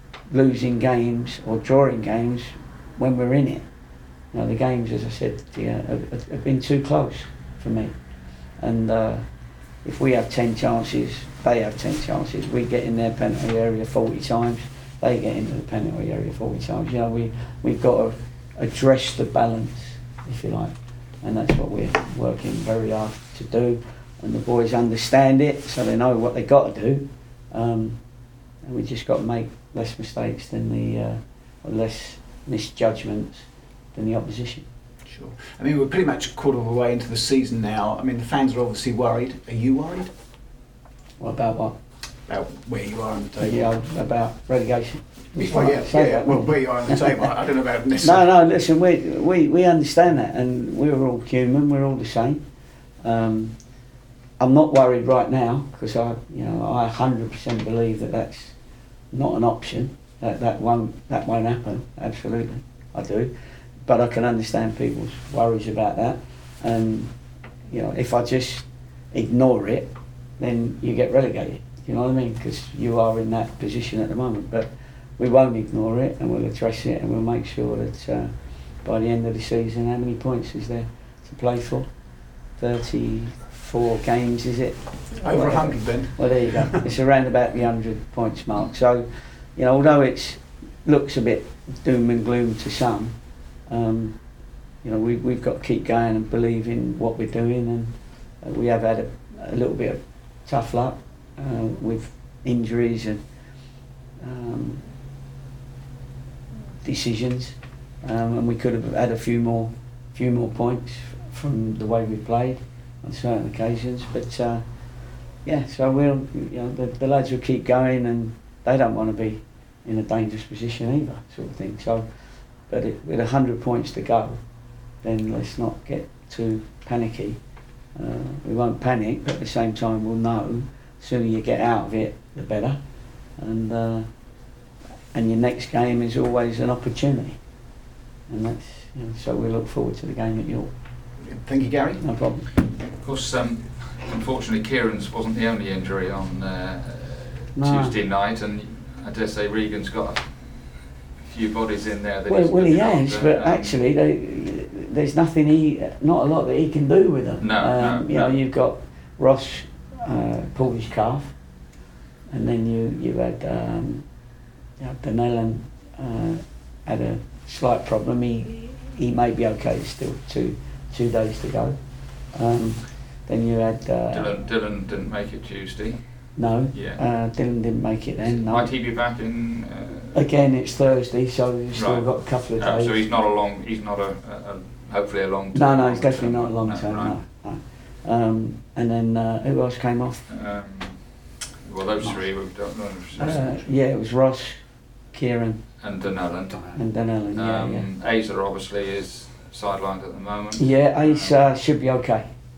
losing games or drawing games when we're in it. You know, the games, as I said, yeah, have, have- been too close for me. And uh, if we have 10 chances, they have 10 chances. We get in their penalty area 40 times, they get into the penalty area 40 times. You know, we, we've got to address the balance, if you like. And that's what we're working very hard to do. And the boys understand it, so they know what they've got to do. Um, and we just got to make less mistakes than the, uh, or less misjudgments than the opposition. Sure. I mean, we're pretty much a quarter of the way into the season now. I mean, the fans are obviously worried. Are you worried What about what? about where you are on the table? Yeah, about relegation. Well, yeah, Say yeah. Well, where you are on the table. I don't know about this. No, no, listen, we, we, we understand that and we're all human, we're all the same. Um, I'm not worried right now because I, you know, I 100% believe that that's not an option. That, that, won't, that won't happen, absolutely, I do. But I can understand people's worries about that. And, you know, if I just ignore it, then you get relegated. You know what I mean? Because you are in that position at the moment. But we won't ignore it and we'll address it and we'll make sure that uh, by the end of the season, how many points is there to play for? 34 games, is it? Over Whatever. 100 then. Well, there you go. it's around about the 100 points mark. So, you know, although it looks a bit doom and gloom to some, um, you know, we, we've got to keep going and believe in what we're doing. And uh, we have had a, a little bit of tough luck uh, with injuries and um, decisions. Um, and we could have had a few more, few more points from the way we played on certain occasions. But uh, yeah, so we'll, you know, the, the lads will keep going, and they don't want to be in a dangerous position either, sort of thing. So, but it, with a hundred points to go, then let's not get too panicky, Uh, we won't panic, but at the same time, we'll know the sooner you get out of it, the better. And uh, and your next game is always an opportunity. And that's you know, so we look forward to the game at York. Thank you, Gary. No problem. Of course, um, unfortunately, Kieran's wasn't the only injury on uh, No. Tuesday night, and I dare say Regan's got a few bodies in there. That Well, he's well, he has, after, but um, actually, they, there's nothing he, not a lot that he can do with them. No, um, no, you know, you've got Ross uh, pulled his calf, and then you you had um, you know, Denellen uh, had a slight problem. He he may be okay. Still two two days to go. Um, then you had uh, Dylan, Dylan didn't make it Tuesday. No. Yeah. Uh, Dylan didn't make it then. No. Might he be back in? Uh, Again, it's Thursday, so you've still Right. got a couple of oh, days. so he's not a long. He's not a, a, a hopefully a long. No, no, it's definitely not a long No, term. right. No, no. Um, and then uh, who else came off? Um, well, those three we don't know. Uh, yeah, it was Ross, Kieran, and Denellen. and Dan Ellen. Yeah, Um, Azer obviously is sidelined at the moment. yeah. Yeah, uh, should be okay.